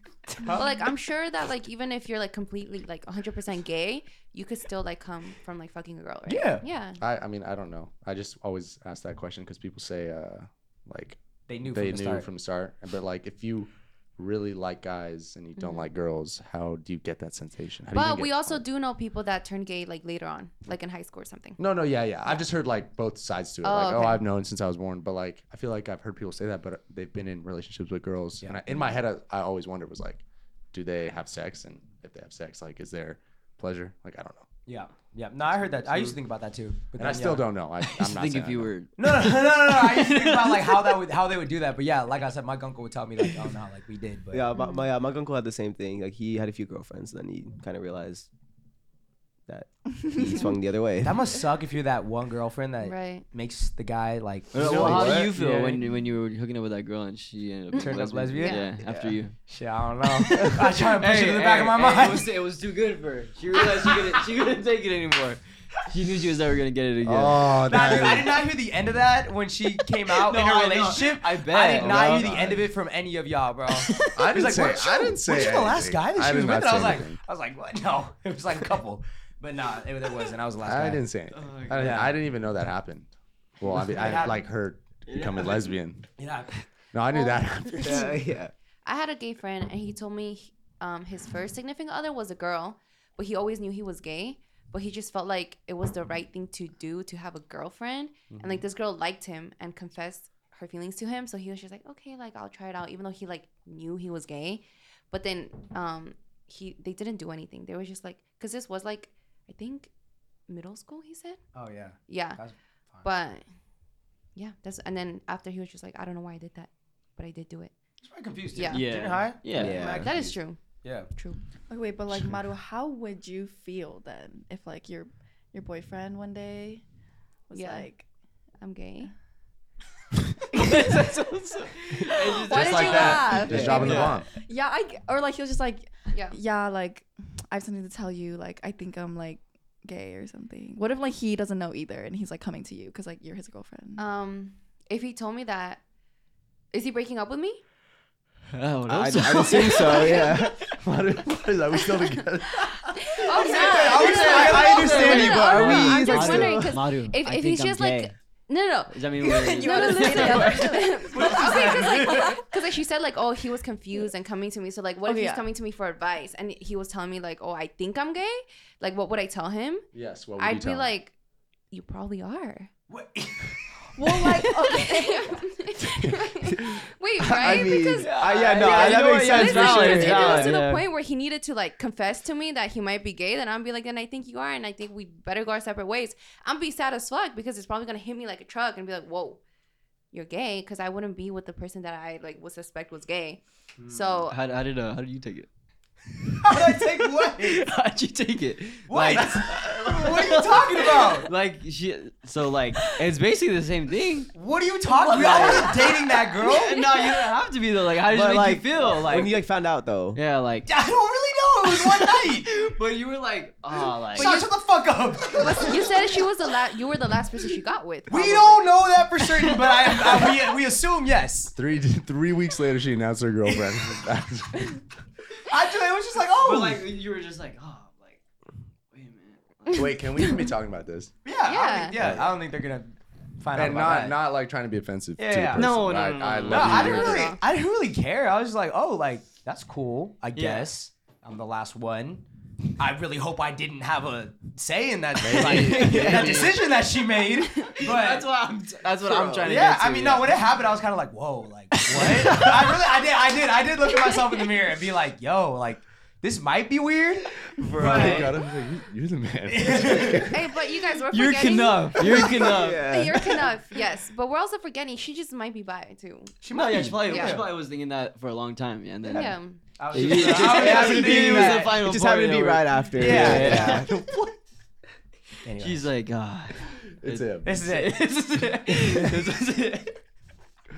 But like, I'm sure that like, even if you're like completely like 100% gay, you could still like come from like fucking a girl, right? Yeah. Yeah. I I mean, I don't know. I just always ask that question cuz people say uh like They knew they from the knew start. from the start. But like, if you really like guys and you don't like girls, how do you get that sensation? How do you But even Mm-hmm. we get- also do know people that turn gay like later on, like in high school or something. No, no, yeah, yeah. I've just heard like both sides to it. Oh, like, okay. oh, I've known since I was born, but like, I feel like I've heard people say that, but they've been in relationships with girls, and I, in my head, I, I always wondered was like, do they have sex? And if they have sex, like, is there pleasure? Like, I don't know, Yeah, yeah. No, I heard that. I used to think about that too. But and I then, still yeah. don't know. I I, I'm just not think saying if you I know. were No, no, no, no, no. I used to think about like how that would, how they would do that. But yeah, like I said, my uncle would tell me like, oh no, like we did. But Yeah, my my, uh, my uncle had the same thing. Like he had a few girlfriends, then he kind of realized that he swung the other way. that must suck if you're that one girlfriend that Right. makes the guy like. Uh, well, how do you Yeah. feel when when you were hooking up with that girl and she ended up Turned being up lesbian? Yeah, after you. Shit, I don't know. I try to push it to the back of my mind. It was, it was too good for her. She realized she couldn't she couldn't take it anymore. She knew she was never gonna get it again. Nah, Oh, dude, I that did not hear the end of that when she came out No, in her I know. relationship. I I bet, did not bro. hear the end of it from any of y'all, bro. I He's didn't say. "Weren't I you- didn't say. weren't you the last anything. guy that I she was did with? And I not say was like, anything. I was like, what? No, it was like a couple, but nah, it, there wasn't. I was the last guy. I didn't say. Anything. Oh, I, didn't, God. I didn't even know that happened. Well, I mean, It I happened. like heard become a lesbian. Yeah. No, I knew that happened. yeah, yeah. I had a gay friend, and he told me um, his first significant other was a girl, but he always knew he was gay but he just felt like it was the right thing to do to have a girlfriend. And Mm-hmm. like this girl liked him and confessed her feelings to him, so he was just like, okay, like I'll try it out, even though he like knew he was gay. But then um he they didn't do anything. They were just like, because this was like I think middle school. He said, Oh yeah. yeah, Uh. That's fine. but yeah, that's and then after he was just like, I don't know why I did that, but I did do it. He's probably confused. Too. Yeah. Yeah. Junior high. Yeah. Yeah. That is true. Yeah. True. Okay, wait, but like Maru, how would you feel then if like your your boyfriend one day was Yeah. like, I'm gay. why Just did like you that. laugh? Just dropping the Yeah. bomb. Yeah, I g- or like he was just like, Yeah. yeah, like I have something to tell you. Like I think I'm like gay or something. What if like he doesn't know either and he's like coming to you because like you're his girlfriend? Um, if he told me that, is he breaking up with me? Oh, I, I those- didn't think so. Yeah. What is, what is that? We still Oh together? no! I, would say, I, I understand No, you, no, but no, are we no, I'm like just wondering still? because Maru, if- I if think he's I'm just like- gay. no, no. Does that mean we're? You No, no, wanna listen. say that? Because like, 'cause, like she said, like oh, he was confused and coming to me. So like, what if Okay, he's yeah. coming to me for advice and he was telling me like, oh, I think I'm gay? Like, what would I tell him? Yes. What would you I'd tell be him? like, you probably are. What? well, like okay. Wait, right? I mean, because I- yeah, no, Yeah, you that know makes what, yeah, sense. it's Listen, for if sure. it was- if it was to Yeah. the point where he needed to like confess to me that he might be gay, then I'd be like, then I think you are, and I think we better go our separate ways. I'm be sad as fuck because it's probably gonna hit me like a truck and be like, whoa, you're gay, because I wouldn't be with the person that I like would suspect was gay. So How, how did uh, how did you take it? How did I take what? How'd you take it? What? Like- what are you talking about? Like she, so like it's basically the same thing. What are you talking about? I wasn't dating that girl. no, you don't have to be though. Like how does it But make like, you feel? Like when you like found out though. yeah, like I don't really know. It was one night. but you were like oh like Shut, shut the fuck up. you said she was the last, you were the last person she got with. We probably. don't know that for certain, but I, I we, we assume yes. Three three weeks later, she announced her girlfriend. I just, it was just like, oh, but like you were just like oh like wait a minute. Wait, can we even be talking about this? yeah, I don't think, Yeah. yeah. I don't think they're gonna find And out about not that. not like trying to be offensive. Yeah, To the yeah. person. No, no, I, no, no, I no, love no, you. I didn't You're- really, Yeah. I didn't really care. I was just like, oh, like that's cool. I Yeah. guess I'm the last one. I really hope I didn't have a say in that Maybe. like, that decision that she made. But that's what I'm that's what I'm trying to yeah, get to, I mean, no, when it happened, I was kind of like, whoa, like what? I really, I did, I did, I did look at myself in the mirror and be like, yo, like this might be weird. Bro, Right. I got him, like, you- you're the man. Hey, but you guys were You're forgetting. enough. You're enough. Yeah. You're enough. Yes, but we're also forgetting she just might be bi too. She No, might, yeah, be- she probably, Yeah. she probably was thinking that for a long time, yeah. And then Yeah. I was It just- just I was happened to just be- thinking it was the that. final It just part happened to be that right we're- after. Yeah, Anyway, She's like, ah, it's him. this is it. this is it. This is it.